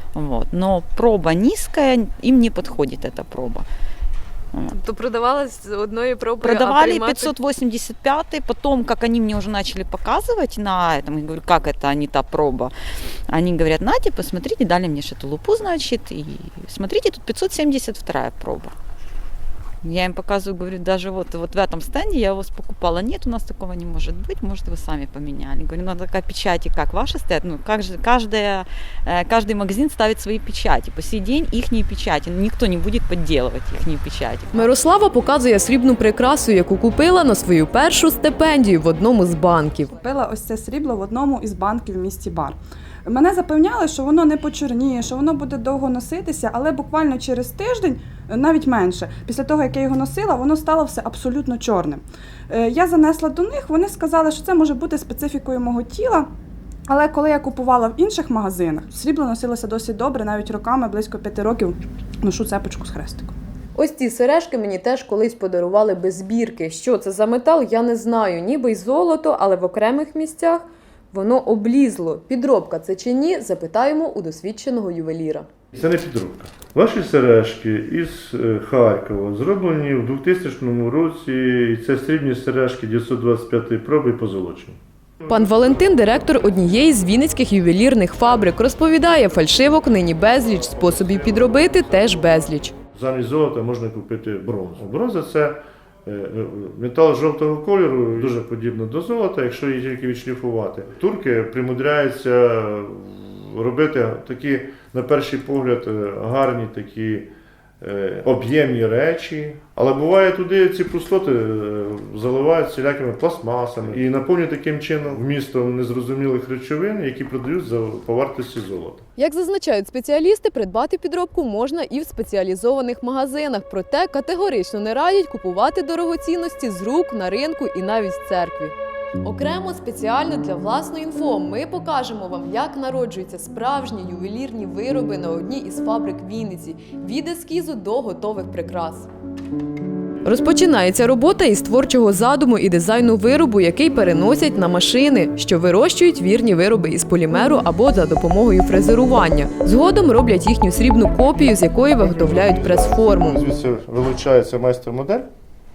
вот. но проба низька, їм не підходить ця проба. То тобто продавалась з одної проби. Продавали приймати... 585, потом, как они мне уже начали показывать на этом, я говорю, как это не та проба, они говорят, нате, типу, посмотрите, дали мне шатулупу, значит, и смотрите, тут 572 проба. Я им показываю, говорю, даже вот, вот в этом стенде я у вас покупала. Нет, у нас такого не может быть, может, вы сами поменяли. Говорю, ну, такая печать, и как ваши стоят? Ну, как же, каждая, э, каждый магазин ставит свои печати. По сей день їхні печаті. Ніхто не буде підділувати їхні печаті. Мирослава показує срібну прикрасу, яку купила на свою першу стипендію в одному з банків. Купила ось це срібло в одному із банків в місті Бар. Мене запевняли, що воно не почорніє, що воно буде довго носитися, але буквально через тиждень, е, навіть менше, після того, як я його носила, воно стало все абсолютно чорним. Е, Я занесла до них, вони сказали, що це може бути специфікою мого тіла. Але коли я купувала в інших магазинах, срібло носилося досить добре, навіть роками, близько п'яти років ношу цепочку з хрестиком. Ось ці сережки мені теж колись подарували без збірки. Що це за метал, я не знаю. Ніби й золото, але в окремих місцях воно облізло. Підробка це чи ні? Запитаємо у досвідченого ювеліра. Це не підробка. Ваші сережки із е, Харкова зроблені в 2000 році, і це срібні сережки 925 проби позолочені. Пан Валентин, директор однієї з вінницьких ювелірних фабрик, розповідає, фальшивок нині безліч, способів підробити теж безліч. Замість золота можна купити бронзу. Бронза це метал жовтого кольору, дуже подібно до золота, якщо її тільки відшліфувати. Турки примудряються робити такі, на перший погляд, е, гарні такі. Е, Об'ємні речі, але буває туди ці пустоти е, заливають всілякими пластмасами і наповнюють таким чином вмістом незрозумілих речовин, які продають за по вартості золота. Як зазначають спеціалісти, придбати підробку можна і в спеціалізованих магазинах, проте категорично не радять купувати дорогоцінності з рук на ринку і навіть в церкві. Окремо спеціально для власної інфо ми покажемо вам, як народжуються справжні ювелірні вироби на одній із фабрик Вінниці від ескізу до готових прикрас. Розпочинається робота із творчого задуму і дизайну виробу, який переносять на машини, що вирощують вірні вироби із полімеру або за допомогою фрезерування. Згодом роблять їхню срібну копію, з якої виготовляють прес-форму. Звідси вилучається майстер-модель,